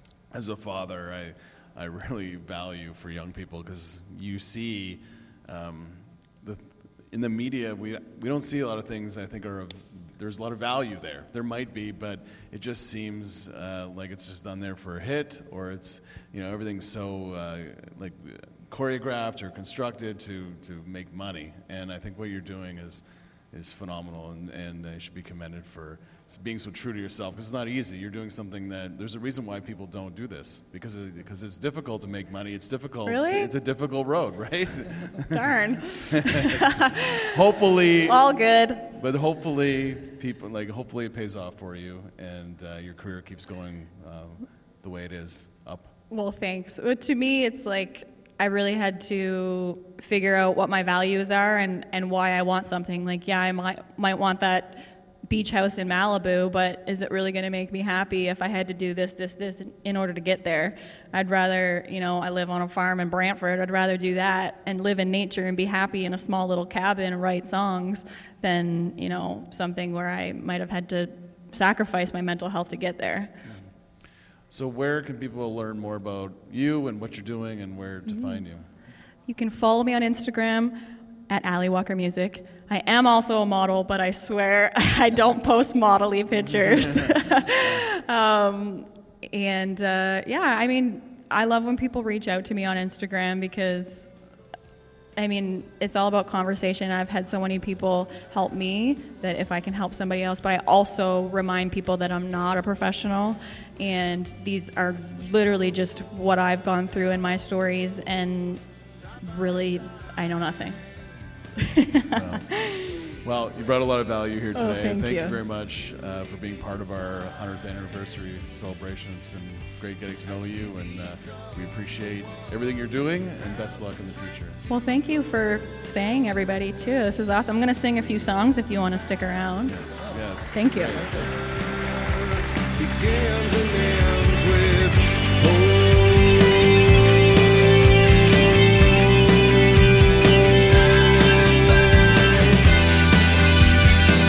as a father, I, I really value for young people because you see um, the in the media we we don't see a lot of things I think are of there's a lot of value there. There might be, but it just seems uh, like it's just done there for a hit, or it's you know everything's so uh, like choreographed or constructed to to make money. And I think what you're doing is is phenomenal, and, and uh, should be commended for being so true to yourself because it's not easy. You're doing something that there's a reason why people don't do this because it, because it's difficult to make money. It's difficult. Really? It's a difficult road, right? Darn. hopefully, All good. but hopefully people like hopefully it pays off for you and uh, your career keeps going um, the way it is up. Well, thanks. But to me, it's like I really had to figure out what my values are and, and why I want something. Like, yeah, I might, might want that beach house in Malibu, but is it really going to make me happy if I had to do this, this, this in- in order to get there? I'd rather, you know, I live on a farm in Brantford. I'd rather do that and live in nature and be happy in a small little cabin and write songs than, you know, something where I might have had to sacrifice my mental health to get there. So where can people learn more about you and what you're doing and where to mm-hmm. find you? You can follow me on Instagram at Allie Walker Music. I am also a model, but I swear I don't post modelly pictures. um, and uh, yeah, I mean, I love when people reach out to me on Instagram because I mean, it's all about conversation. I've had so many people help me that if I can help somebody else, but I also remind people that I'm not a professional and these are literally just what I've gone through in my stories and really I know nothing. Well, you brought a lot of value here Oh, today. thank you. you. very much uh, for being part of our 100th anniversary celebration. It's been great getting to know you, and uh, we appreciate everything you're doing, and best luck in the future. Well, thank you for staying, everybody, too. This is awesome. I'm going to sing a few songs if you want to stick around. Yes, yes. Thank you. begins in the